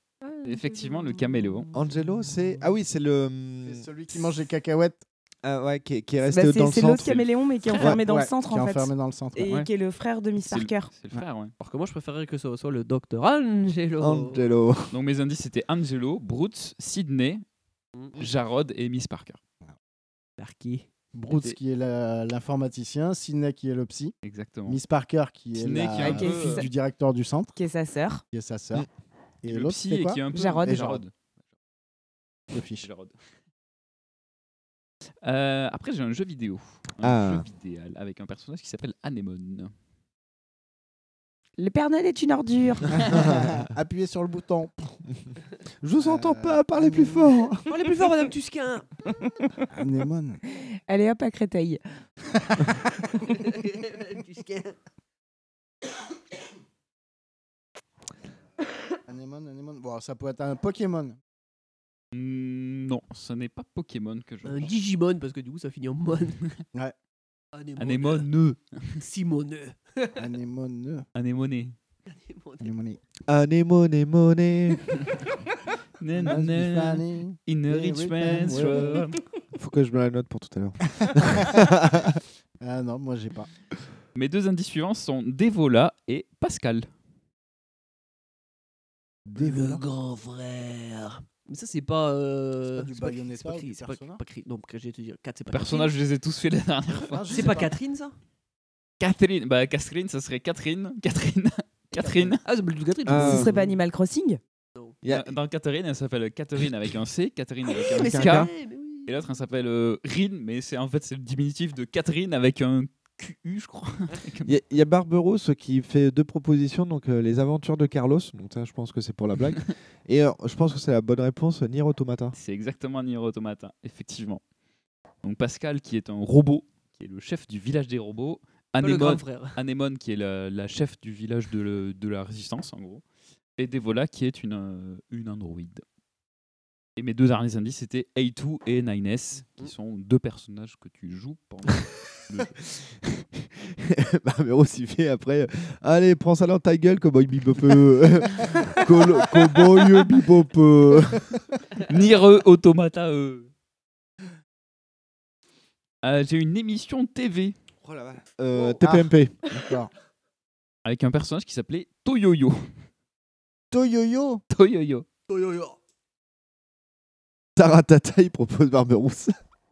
hein. Effectivement, le caméléon. Angelo, c'est. Ah oui, c'est le. C'est celui qui mange les cacahuètes. Ah ouais, qui est, qui est Bah, resté c'est- dans le c'est centre. l'autre caméléon, mais qui est Ouais, enfermé dans le ouais, centre, qui est en fait. enfermé dans le centre, Et ouais. qui est le frère de Miss Parker. C'est le frère, ouais. Alors que moi, je préférerais que ce soit le docteur Angelo. Angelo. Donc mes indices c'était Angelo, Broots, Sydney, Mmh. Jarod et Miss Parker. Parker. Brooks C'était- qui est la- l'informaticien, Sidney qui est le psy, Exactement. Miss Parker qui est, Sidney la, qui est un la peu, fille euh, Mm. du directeur du centre, qui est sa sœur, qui est sa sœur, et, le l'autre psy c'est et quoi qui est un peu Et Et Jarod. Le fiche. Jarod. Euh, après j'ai un jeu vidéo, un Ah. jeu vidéo avec un personnage qui s'appelle Anemone. Le Père Noël est une ordure. Appuyez sur le bouton. Je vous entends pas, parlez plus fort. Parlez plus fort, Madame Tusquin. Anémone. Allez hop à Créteil. Madame Tusquin. Anémone, anémone. Bon, ça peut être un Pokémon. Mm, non, ce n'est pas Pokémon que je. Un Digimon, parce que du coup, ça finit en mon. Ouais. Anémone. Simone. Anémone. Anémone. Anémone. Anémone, monnaie. Na, na, Must be na, funny. In a Every rich time man's we- world. Faut que je me la note pour tout à l'heure. Ah non, moi j'ai pas. Mes deux indices suivants sont Devola et Pascal. Le grand frère. Mais ça, c'est pas. euh, du C'est pas Bayonetta c'est pas ou Cri- du c'est pas- Persona pas Cri- Non, je vais te dire, 4, c'est pas Personnage, je Catherine. les ai tous fait la dernière fois. Ah, je C'est sais pas pas. Catherine, ça Catherine, bah Catherine, ça serait Catherine, Catherine, Catherine. Euh, Ah, c'est plutôt Catherine. Ce serait Mmh. pas Animal Crossing Dans- Dans Catherine, elle s'appelle Catherine avec un C, Catherine avec un mais c'est K. vrai, mais Et l'autre, elle s'appelle euh, Rin, mais c'est en fait c'est le diminutif de Catherine avec un QU, je crois. Il y, a- il y a Barberousse qui fait deux propositions, donc euh, les aventures de Carlos, donc ça je pense que c'est pour la blague, et euh, je pense que c'est la bonne réponse, euh, Nier Automata. C'est exactement Nier Automata, effectivement. Donc Pascal, qui est un robot, qui est le chef du village des robots. Pas le grand Anémone, frère. Anémone, qui est la, la chef du village de, le- de la résistance, en gros. Et Devola, qui est une, euh, une androïde. Et mes deux derniers indices, c'était A2 et 9S, qui sont deux personnages que tu joues pendant le jeu. Barberousse il fait après, euh, allez prends ça dans ta gueule, cowboy bebop, euh, col- cowboy bebop. euh. Nier Automata. euh. Euh, J'ai une émission TV Euh, Oh. TPMP. Ah, D'accord. avec un personnage qui s'appelait Toyoyo. Toyoyo. Toyoyo. Taratata il propose Barberousse.